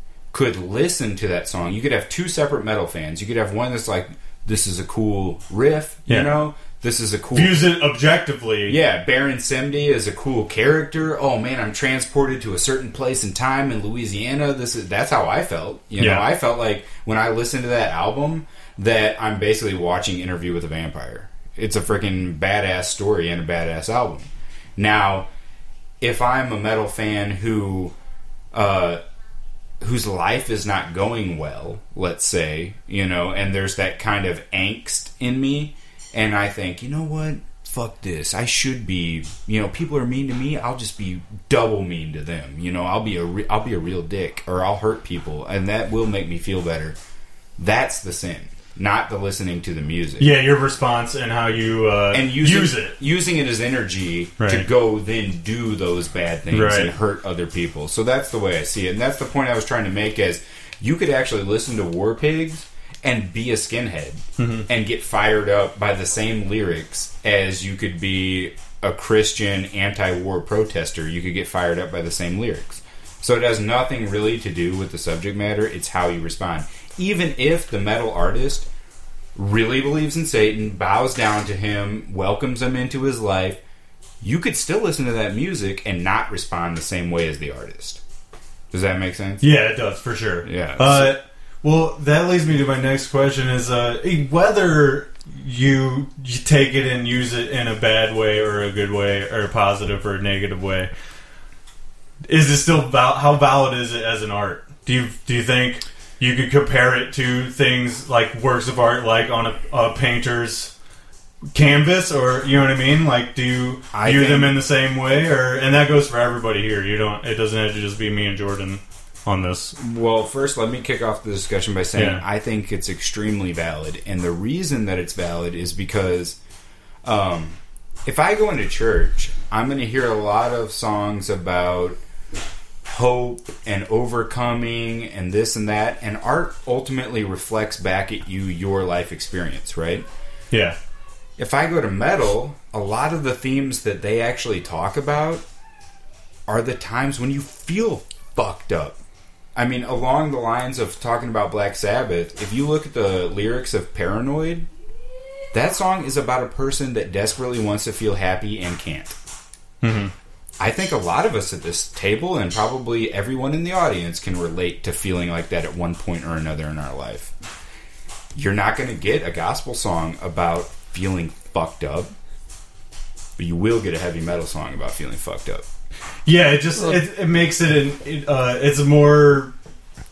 could listen to that song. You could have two separate metal fans. You could have one that's like, "This is a cool riff," Yeah. you know. This is a cool. views it objectively Yeah, Baron Semdi is a cool character. Oh man, I'm transported to a certain place and time in Louisiana. This is that's how I felt. You know, Yeah. I felt like when I listened to that album that I'm basically watching Interview with a Vampire. It's a freaking badass story and a badass album. Now, if I'm a metal fan who uh whose life is not going well, let's say, you know, and there's that kind of angst in me, and I think, you know what? Fuck this. I should be, you know, people are mean to me. I'll just be double mean to them. You know, I'll be a re- I'll be a real dick or I'll hurt people and that will make me feel better. That's the sin, not the listening to the music. yeah your response and how you uh And using, use it using it as energy to Right. go then do those bad things Right. and hurt other people. So that's the way I see it, and that's the point I was trying to make. As you could actually listen to War Pigs and be a skinhead and get fired up by the same lyrics as you could be a Christian anti-war protester. You could get fired up by the same lyrics. So it has nothing really to do with the subject matter. It's how you respond. Even if the metal artist really believes in Satan, bows down to him, welcomes him into his life, you could still listen to that music and not respond the same way as the artist. Does that make sense? Yeah, it does for sure. Yeah. Uh, well, that leads me to my next question: is uh, whether you, you take it and use it in a bad way or a good way or a positive or a negative way. is it still val- how valid is it as an art? Do you do you think you could compare it to things like works of art, like on a, a painter's canvas, or you know what I mean? Like, do you I view them think- in the same way, or and that goes for everybody here. You don't. It doesn't have to just be me and Jordan on this. Well, first, let me kick off the discussion by saying Yeah. I think it's extremely valid, and the reason that it's valid is because um, if I go into church, I'm going to hear a lot of songs about hope and overcoming and this and that, and art ultimately reflects back at you your life experience, right? Yeah, if I go to metal, a lot of the themes that they actually talk about are the times when you feel fucked up. I mean, along the lines of talking about Black Sabbath, if you look at the lyrics of Paranoid, that song is about a person that desperately wants to feel happy and can't. I think a lot of us at this table, and probably everyone in the audience, can relate to feeling like that at one point or another in our life you're not going to get a gospel song about feeling fucked up, but you will get a heavy metal song about feeling fucked up. yeah. It just it, it makes it an it, uh, it's a more